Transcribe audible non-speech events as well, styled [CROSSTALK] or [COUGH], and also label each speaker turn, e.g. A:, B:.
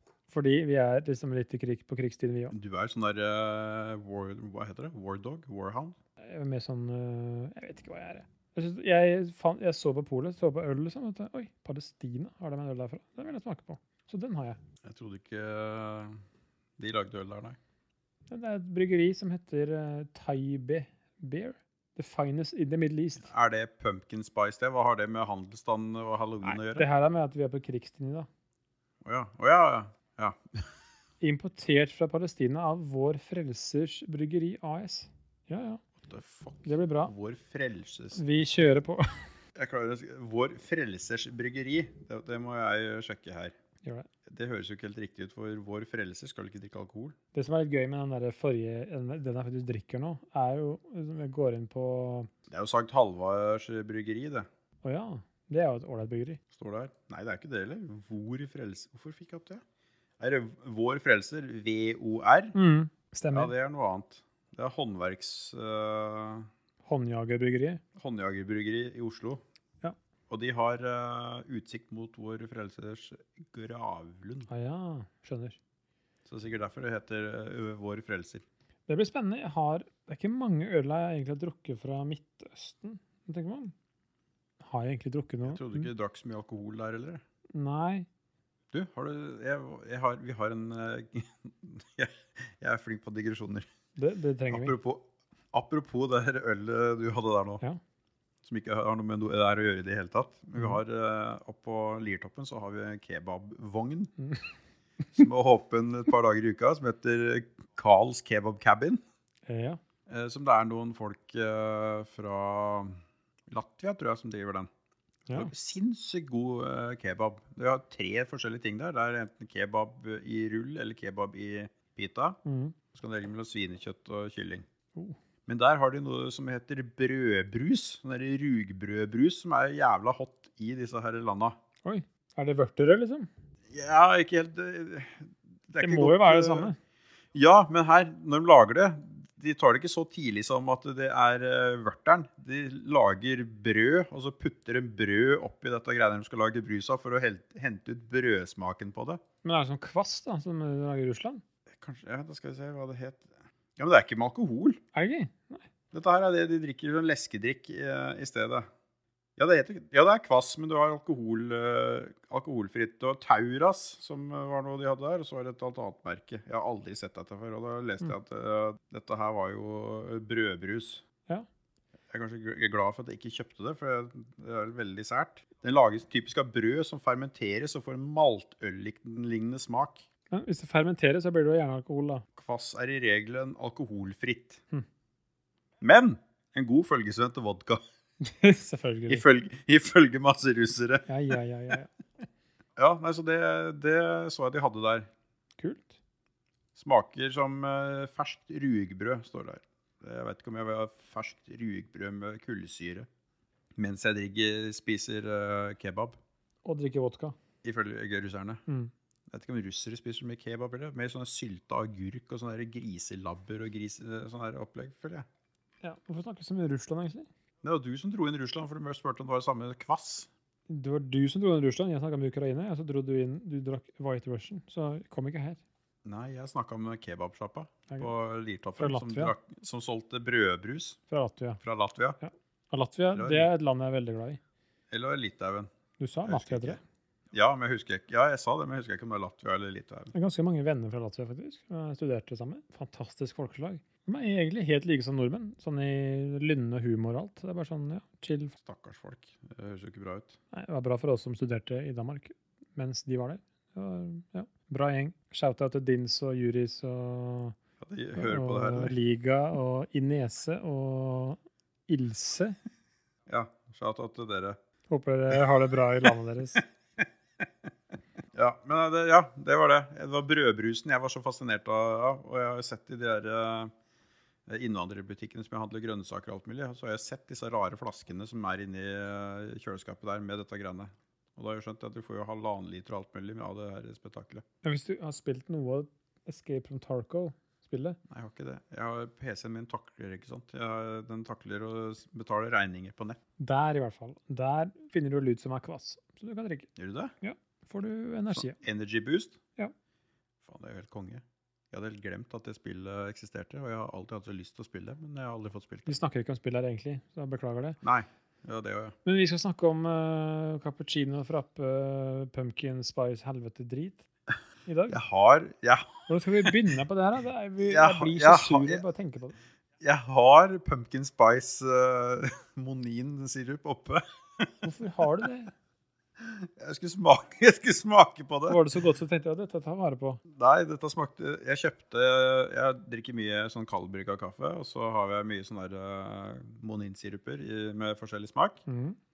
A: Fordi vi er liksom litt i krig på krigstiden, vi òg.
B: Du er sånn der eh, war, Hva heter det? Wardog? Warhound?
A: Med sånn øh, Jeg vet ikke hva jeg er. jeg. Jeg, synes, jeg, fant, jeg så på polet, så på øl, liksom. Vet du. Oi, Palestina har de en øl derfra. Den vil jeg smake på. Så den har jeg.
B: Jeg trodde ikke eh, de lagde øl der, nei.
A: Det er et bryggeri som heter uh, Taibe Beer. The finest in the Middle East.
B: Er det pumpkin spice, det? Hva har det med handelsstand og halloween å
A: det
B: gjøre?
A: her er med at vi er på krigstiden i dag.
B: Å ja. Å ja, ja. ja.
A: Importert fra Palestina av Vår Frelsers Bryggeri AS. Ja, ja.
B: What the fuck?
A: Det blir bra.
B: Vår frelses...
A: Vi kjører på. [LAUGHS]
B: Jeg klarer å sk- Vår frelsers bryggeri. Det, det må jeg sjekke her.
A: Gjør det.
B: Det høres jo ikke helt riktig ut, for vår frelser skal ikke drikke alkohol.
A: Det som er litt gøy med den der forrige, den den jeg faktisk drikker nå, er jo Jeg går inn på Å
B: Det er jo Sankt Halvards bryggeri, det.
A: ja. Det er jo et ålreit bryggeri.
B: Står det her? Nei, det er ikke det heller. Hvor frelser Hvorfor fikk jeg opp det? Er det Vår frelser, VOR? Ja,
A: Mm, Stemmer.
B: det er noe annet. Det er håndverks... eh,
A: Håndjagerbryggeriet.
B: håndjagerbryggeri i Oslo.
A: Ja.
B: Og de har eh, utsikt mot Vår frelsers gravlund.
A: Ah, ja. Skjønner.
B: Så det er sikkert derfor det heter eh, Vår frelser.
A: Det blir spennende. Jeg har, det er ikke mange øl jeg egentlig har drukket fra Midtøsten. Nå tenker man. Har jeg egentlig drukket noe?
B: Jeg trodde ikke du drakk så mye alkohol der heller.
A: Nei.
B: Du, har du jeg, jeg har, Vi har en eh, [LAUGHS] jeg, jeg er flink på digresjoner.
A: Det, det trenger vi.
B: Apropos, apropos det her ølet du hadde der nå.
A: Ja.
B: Som ikke har noe med noe det her å gjøre i det hele tatt. Men
A: Mhm.
B: vi har eh, Oppå Liertoppen så har vi en kebabvogn
A: Mhm.
B: [LAUGHS] som er åpen et par dager i uka, som heter Carls Kebab Cabin.
A: Eh, Ja.
B: eh, Som det er noen folk eh, fra Latvia, tror jeg, som driver den.
A: ja.
B: Og Sinnssykt god eh, kebab. Det har tre forskjellige ting der. Det er enten kebab i rull eller kebab i pita.
A: Mm.
B: Så kan du velge mellom svinekjøtt og kylling.
A: Oh.
B: Men der har de noe som heter brødbrus. Sånn der rugbrødbrus som er jævla hot i disse her landa.
A: Oi. Er det vørterøl, liksom?
B: Ja, ikke helt eh, Det, er
A: Det
B: ikke
A: må
B: godt,
A: jo være det
B: eh,
A: samme.
B: Ja, men her, når de lager det de tar det ikke så tidlig som at det er eh, vørteren. De lager brød, og så putter de brød oppi dette greiene de skal lage brus av, for å hel- hente ut brødsmaken på det.
A: Men er det sånn kvass da, som du lager i Russland?
B: Kanskje, ja, da skal vi se hva det het. Ja, men det er ikke med alkohol.
A: Er det ikke? Nei.
B: Dette her er det de drikker som leskedrikk i, i stedet. Ja det, heter, ja, det er kvass, men du har alkohol, eh, alkoholfritt. Du har Tauras, som eh, var noe de hadde der, og så var det et alt annet merke. Jeg har aldri sett dette før, og da leste
A: Mm.
B: jeg at eh, dette her var jo eh, brødbrus.
A: Ja.
B: Jeg er kanskje gl- glad for at jeg ikke kjøpte det, for jeg- det er veldig sært. Den lages typisk av brød som fermenteres og får en maltøllignende smak.
A: Men hvis det fermenterer, så blir det jo gjerne alkohol, da. [LAUGHS]
B: Kvass er i regelen alkoholfritt.
A: Hm.
B: Men en god følgesvenn til vodka,
A: Selvfølgelig.
B: [LAUGHS] ifølge, ifølge masse russere.
A: Ja, ja, ja, ja. ja.
B: Ja, nei, så det, det så jeg de hadde der.
A: Kult.
B: Smaker som eh, ferskt rugebrød, står det her. Jeg vet ikke om jeg vil ha ferskt rugebrød med kullsyre mens jeg drikker, spiser eh, kebab,
A: Og drikke vodka.
B: ifølge russerne.
A: Mm.
B: Jeg vet ikke om russere spiser så mye kebab, eller mer sånne sylta agurk og sånne der griselabber og gris, eh, sånne her opplegg, føler jeg.
A: Ja, Hvorfor snakker vi så mye om Russland, egentlig?
B: Det var du som dro inn Russland, for du spurte om det var samme kvass.
A: Det var du som dro inn i Russland, jeg snakka om Ukraina. Og så dro du inn Du drakk White Russian, så kom ikke her.
B: Nei, jeg snakka om kebabsjappa
A: Ok.
B: på
A: Fra
B: Lirtoppen som,
A: Latvia.
B: drakk- som solgte brødbrus
A: Fra Latvia.
B: fra Latvia.
A: Og Latvia
B: Det var
A: det er et land jeg er veldig glad i.
B: Eller Litauen.
A: Du sa
B: Jeg husker
A: Latvia, tror jeg.
B: ikke. Ja, men jeg husker ikke. Ja, jeg sa det, men jeg husker ikke om det er Latvia eller Litauen.
A: Jeg har ganske mange venner fra Latvia, faktisk. som Jeg studerte sammen. Fantastisk folkeslag. De er egentlig helt like som nordmenn, sånn i lynne humor og alt. Det er bare sånn, ja, chill.
B: Stakkars folk. Det høres jo ikke bra ut.
A: Nei, det var bra for oss som studerte i Danmark mens de var der. Det var, ja, bra gjeng. Shout-out til Dins og Juris og,
B: Ja, de hører på det her.
A: og
B: eller?
A: Liga og Inese og Ilse.
B: Ja, shout-out til dere.
A: Håper dere har det bra i
B: [LAUGHS]
A: landet deres.
B: Ja, men eh, det, ja, det var det. Det var brødbrusen jeg var så fascinert av. av, Og jeg har jo sett i de der eh, innvandrerbutikkene som jeg handler grønnsaker og alt mulig, så har jeg sett disse rare flaskene som er inni eh, kjøleskapet der med dette greiene. Og da har jeg skjønt at du får jo halvannen liter og alt mulig av det her spetakkelet.
A: Men hvis du har spilt noe av Escape from Tarco-spillet
B: Nei, jeg har ikke det. Jeg har PC-en min takler, ikke sant. Jeg, den takler og s- betaler regninger på nett.
A: Der, i hvert fall. Der finner du lyd som er kvass, så du kan drikke.
B: Gjør du det?
A: Får du energi.
B: Sånn Energy boost?
A: Ja.
B: Faen, det er jo helt konge. Jeg hadde helt glemt at det spillet eksisterte, og jeg har alltid hatt så lyst til å spille det, men jeg har aldri fått spilt
A: Vi
B: det.
A: snakker ikke om spill her, egentlig, så jeg beklager det.
B: Nei. Ja, det òg, ja.
A: Men vi skal snakke om eh, cappuccino, frappe, pumpkin spice, helvete drit i
B: [LAUGHS]
A: dag.
B: Jeg har, jeg,
A: Hvordan skal vi begynne på det her? da? Det er, vi,
B: Jeg har-
A: jeg blir så
B: jeg
A: sur
B: har-
A: av bare å tenke på det.
B: jeg har pumpkin spice eh, [LAUGHS] monin-sirup oppe.
A: Hvorfor har du det?
B: Jeg skulle, smake, [LAUGHS] jeg skulle smake på det.
A: Var det så godt så tenkte jeg at dette tar jeg vare på?
B: Nei, dette smakte Jeg kjøpte Jeg drikker mye sånn kaldbrygga kaffe, og så har jeg mye sånne der, eh, moninsiruper i- med forskjellig smak.
A: Mhm.